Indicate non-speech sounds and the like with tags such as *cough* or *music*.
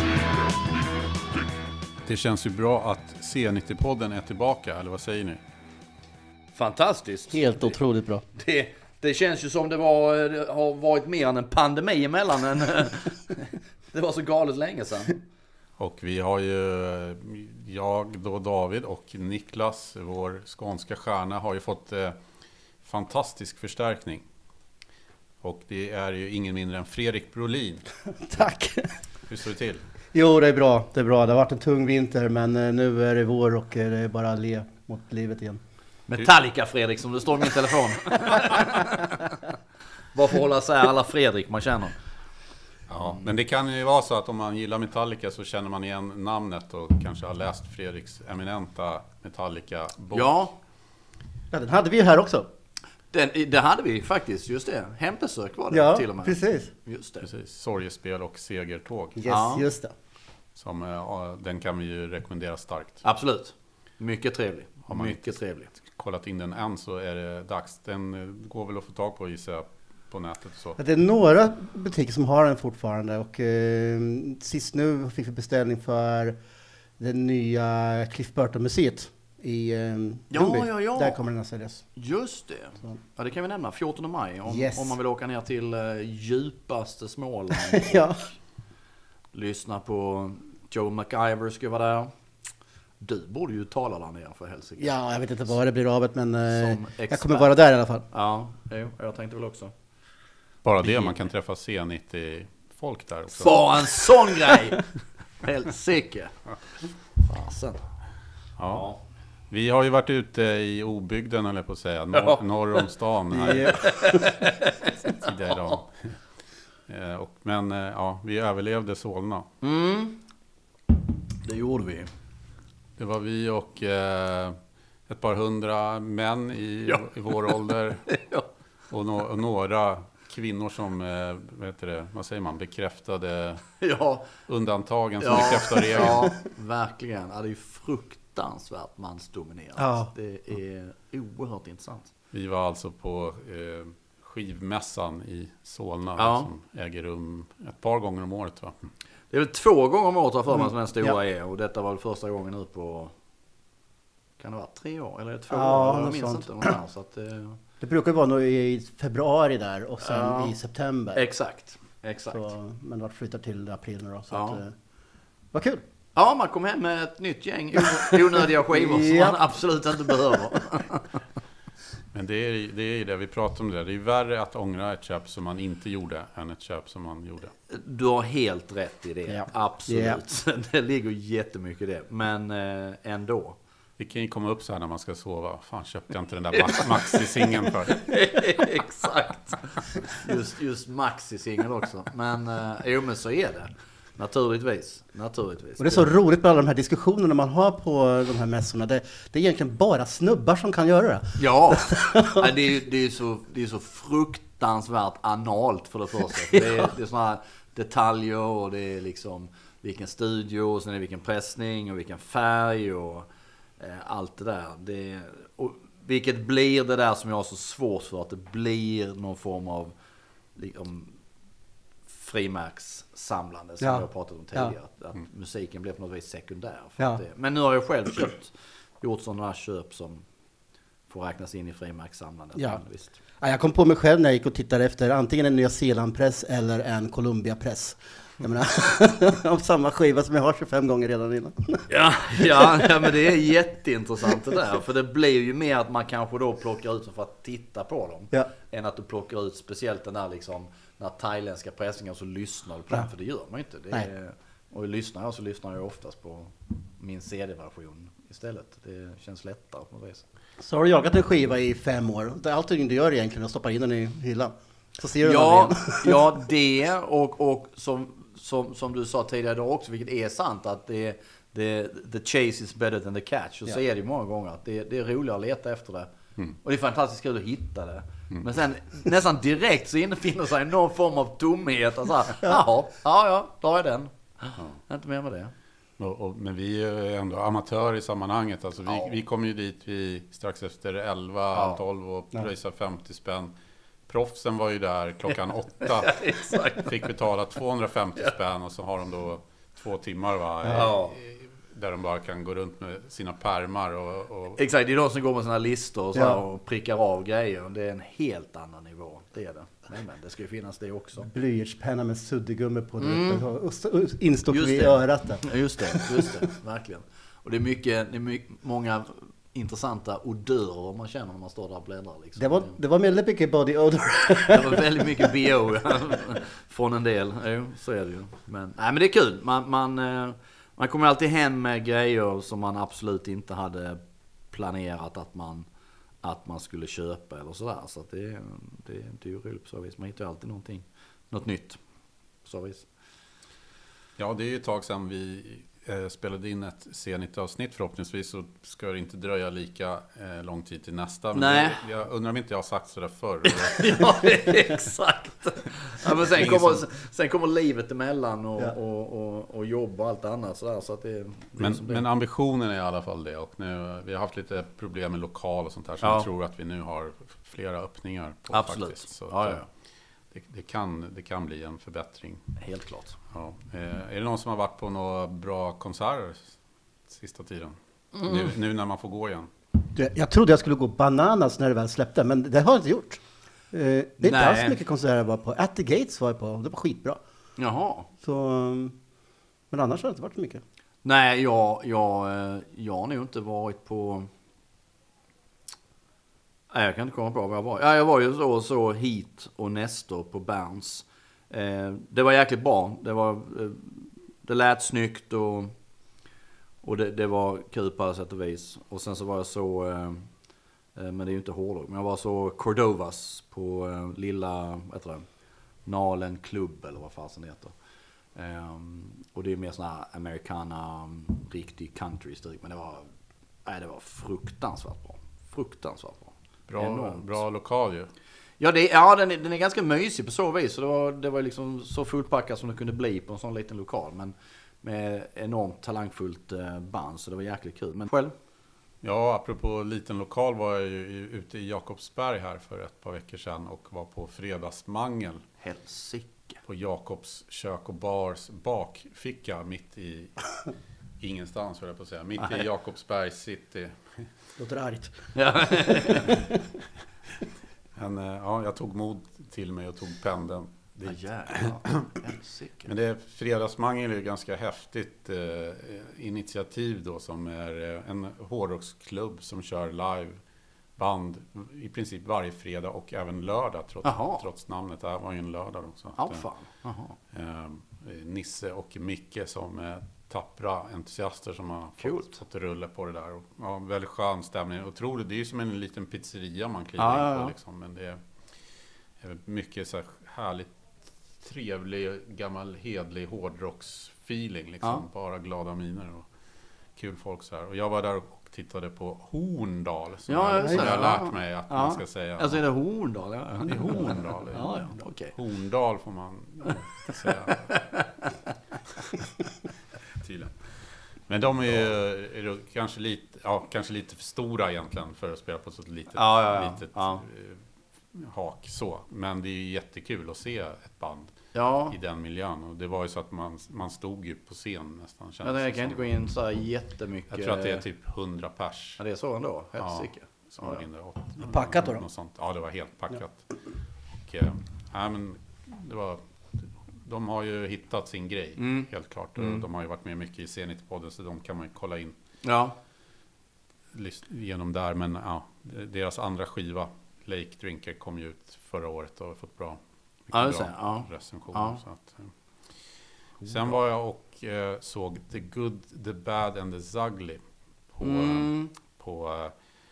Det känns ju bra att C90-podden är tillbaka, eller vad säger ni? Fantastiskt. Helt otroligt bra. Det, det känns ju som det, var, det har varit mer än en pandemi emellan. En, *laughs* det var så galet länge sedan. Och vi har ju, jag då David och Niklas, vår skånska stjärna, har ju fått eh, fantastisk förstärkning. Och det är ju ingen mindre än Fredrik Brolin. *laughs* Tack! Hur står det till? Jo, det är bra. Det är bra. Det har varit en tung vinter, men eh, nu är det vår och eh, det är bara att le mot livet igen. Metallica Fredrik som det står i min telefon. *laughs* Bara för att hålla isär alla Fredrik man känner. Ja, men det kan ju vara så att om man gillar Metallica så känner man igen namnet och kanske har läst Fredriks eminenta Metallica-bok. Ja, Ja, den hade vi ju här också. Den, det hade vi faktiskt. Just det. Hembesök var det Ja, till och med. precis. Just det. Precis, sorgespel och segertåg. Yes, Ja. just det. Som, eh, ja, den kan vi ju rekommendera starkt. Absolut. Mycket trevlig. Har man Mycket trevlig. kollat in den än så är det dags. Den eh, går väl att få tag på gissar jag på nätet och så. Det är några butiker som har den fortfarande och eh, sist nu fick vi beställning för det nya Cliff Burton-museet i eh, Ja, Ljungby. ja, ja. Där kommer den att säljas. Just det. Så. Ja, det kan vi nämna. 14 maj. Om, Yes. om man vill åka ner till eh, djupaste Småland. *laughs* ja. Lyssna på Joe McIver ska vara där. Du borde ju tala där nere för helsike. ja, jag vet inte vad det blir av det, men eh, jag kommer vara där i alla fall. Ja, jo, jag tänkte väl också. Bara det, man kan träffa C90-folk där också. Bara en sån grej! *laughs* Helsike! Fasen. Ja. Vi har ju varit ute i obygden, eller på att säga, norr, Ja. norr om stan här *laughs* tidigare idag. Eh, och, men eh, ja, vi överlevde Solna. Mm. Det gjorde vi. Det var vi och eh, ett par hundra män i, Ja. i vår ålder. *laughs* Ja. Och, no, och några kvinnor som, eh, vad heter det, vad säger man, bekräftade Ja, undantagen som ja, bekräftar regeln. ja, verkligen. Ja, det är ju fruktansvärt mansdominerat. Ja. Det är oerhört intressant. Vi var alltså på eh, skivmässan i Solna Ja. som äger rum ett par gånger om året va? Det är väl två gånger om året har för mig som den stora Ja. är. Och detta var väl första gången nu på... Kan det vara tre år? Eller är det två Ja, år? Jag minns sånt. inte någonstans. Så att, eh, Det brukar vara i februari där och sen Ja. i september. exakt. Exakt. Så, men det flyttar till april nu då. Så Ja. att, eh, vad kul! Ja, man kom hem med ett nytt gäng onödiga skivor som Ja. man absolut inte behöver. *laughs* Men det är, det är ju det vi pratar om det. Det är värre att ångra ett köp som man inte gjorde än ett köp som man gjorde. Du har helt rätt i det. Ja. Absolut. *laughs* Det ligger jättemycket i det. Men eh, ändå. Det kan ju komma upp så här när man ska sova. Fan, köpte jag inte den där Max- Maxi-singeln för? *laughs* Exakt. Just, just Maxi-singel också. Men eh, jo, men så är det. Naturligtvis. Naturligtvis. Och det är så roligt med alla de här diskussionerna man har på de här mässorna. Det, det är egentligen bara snubbar som kan göra det. Ja, *laughs* det är det är så, det är så fruktansvärt analt för det första. *laughs* Det är, det är sådana här detaljer och det är liksom vilken studio och sen är det vilken pressning och vilken färg och eh, allt det där. Det, och vilket blir det där som jag har så svårt för, att det blir någon form av liksom, frimärkssamlande som Ja. vi har pratat om tidigare. Att, att musiken blev på något vis sekundär. För Ja. att det, men nu har jag själv köpt, gjort sådana här köp som får räknas in i frimärkssamlandet. Ja. Ja, jag kom på mig själv när jag gick och tittade efter antingen en Nya Zeeland-press eller en Columbia-press. Jag menar, *laughs* om samma skiva som jag har 25 gånger redan innan. *laughs* Ja, ja, ja, men det är jätteintressant det där. För det blir ju mer att man kanske då plockar ut dem för att titta på dem. Ja. Än att du plockar ut speciellt den där liksom, när thailändska pressningar så lyssnar du på den. För det gör man ju inte. Det är, och lyssnar jag så lyssnar jag oftast på min CD-version istället. Det känns lättare på något vis. Så har du jagat en skiva i fem år. Det är Allting du gör egentligen är att stoppa in den i hyllan. Så ser du den *laughs* Ja, aldrig igen. ja, det och, och som, som, som du sa tidigare idag också, vilket är sant, att det, det, the chase is better than the catch. Och så Ja. är det ju många gånger, att det, det är roligare att leta efter det. Och det är fantastiskt kul att hitta det. Men sen nästan direkt så infinner sig någon form av tomhet. Och så här, Jaha, ja, ja, då jag den. Inte mer med det. Och, och, men vi är ju ändå amatörer i sammanhanget. Alltså vi, Ja. vi kom ju dit vi, strax efter 11, halv 12 och pröjsade 50 spänn. proffsen var ju där klockan åtta. *laughs* Exakt. Fick betala 250 spänn och så har de då två timmar va? Där de bara kan gå runt med sina pärmar och, och Exakt, det är de som går med sina listor och, så Ja. och prickar av grejer. Det är en helt annan nivå. Det är det. Men, men det ska ju finnas det också. Blyertspenna med suddgummi på instoppat Just i det. örat där. Just det, just det. Verkligen. Och det är mycket, det är mycket, många intressanta odörer man känner när man står där och bläddrar. Liksom. Det var, det var väldigt mycket body odor. Det var väldigt mycket BO från en del. Jo, så är det ju. Men, nej, men det är kul. Man, man, eh, man kommer alltid hem med grejer som man absolut inte hade planerat att man, att man skulle köpa eller sådär. Så att det, det, det är ju roligt på så vis. Man hittar ju alltid någonting, något nytt. På så vis. Ja, det är ju ett tag sedan vi spelade in ett C90-avsnitt. Förhoppningsvis så ska det inte dröja lika eh, lång tid till nästa. Men Nej. Det, jag undrar om inte jag har sagt sådär förr. *laughs* ja, exakt. Ja, men sen, kommer, som- sen kommer livet emellan och, Ja. och, och, och jobb och allt annat sådär. Så att det, det Men, som det men ambitionen är i alla fall det. Och nu, vi har haft lite problem med lokal och sånt här. Så Ja. jag tror att vi nu har flera öppningar. På Absolut. Faktiskt. Så Ja, ja, eh, Det, det, kan, det kan bli en förbättring. Helt klart. Ja. Eh, är det någon som har varit på några bra konserter sista tiden? Mm. Nu, nu när man får gå igen. Du, Jag trodde jag skulle gå bananas när det väl släppte, men det har jag inte gjort. Eh, Det är inte Nej. alls mycket konserter jag var på. At the Gates var jag på, och det var skitbra. Jaha. Så, men annars har det inte varit så mycket. Nej, jag, jag, eh, jag har nog inte varit på... Nej, jag kan inte komma på vad jag var. Ja, jag var ju så så hit och Nestor på Bounce. Eh, det var jäkligt bra. Det var... Eh, det lät snyggt och... Och det, det var kul på alla sätt och vis. Och sen så var jag så... Eh, eh, men det är ju inte hårdrock. Men jag var så Cordovas på eh, lilla, vad heter det? Nalen klubb eller vad fasen det heter. Eh, och det är mer sån här americana, riktig country-stuk. Men det var, nej, det var fruktansvärt bra. Fruktansvärt bra. Bra, Enormt. bra lokal ju. Ja, det, ja den, är, den är ganska mysig på så vis. Så det var, det var liksom så fullpackat som det kunde bli på en sån liten lokal. Men med enormt talangfullt eh, band. Så det var jäkligt kul. Men själv? Ja, apropå liten lokal var jag ju ute i Jakobsberg här för ett par veckor sedan och var på fredagsmangel Helsike. på Jakobs kök och bars bakficka mitt i *laughs* ingenstans, höll jag på att säga. Mitt i Jakobsberg city. Låter argt. Ja. *laughs* Men, eh, ja, jag tog mod till mig och tog pendeln Ja, dit. jävlar. Helsike. Men det fredagsmangel är ju ganska häftigt eh, initiativ då som är eh, en hårdrocksklubb som kör live band i princip varje fredag och även lördag trots, trots namnet. Det här var ju en lördag då. Så att, Ja, eh, fan. Eh, Nisse och Micke som är tappra entusiaster som har fått, Coolt. fått rulla på det där. Och, ja, väldigt skön stämning. Otroligt, det är ju som en liten pizzeria man kliver Ja, in på ja. liksom. Men det är, mycket så här härligt trevlig, gammal hedlig hårdrocksfeeling. Liksom. Ja. Bara glada miner och kul folk så här. Och jag var där och tittade på Horndal. Som, Ja, jag, som jag har lärt mig att Ja. man ska säga. Alltså är det Horndal? Ja, det är Horndal. Ja, ja, okej. Horndal får man säga. *laughs* Men de är ju är ju kanske, lite, ja, kanske lite för stora egentligen för att spela på ett så litet, Ja, ja, ja. litet Ja. eh, hak. Så. Men det är ju jättekul att se ett band Ja, i den miljön. Och det var ju så att man, man stod ju på scen nästan. det jag kan som. inte gå in så här jättemycket. Jag tror att det är typ 100 pers Ja, det är så ändå? Ja. Helsike. Ja, ja. Packat då, då? Något sånt. Ja, det var helt packat. Och, nej, men det var, de har ju hittat sin grej, Mm. helt klart. Mm. Och de har ju varit med mycket i Zenit-podden, så de kan man ju kolla in Ja, genom där. Men ja, deras andra skiva, Lake Drinker, kom ju ut förra året och har fått bra, mycket Ja, bra. Ja. recensioner. Ja. Så att, eh. Sen var jag och eh, såg The Good, The Bad and The Zugly på, Mm. på eh,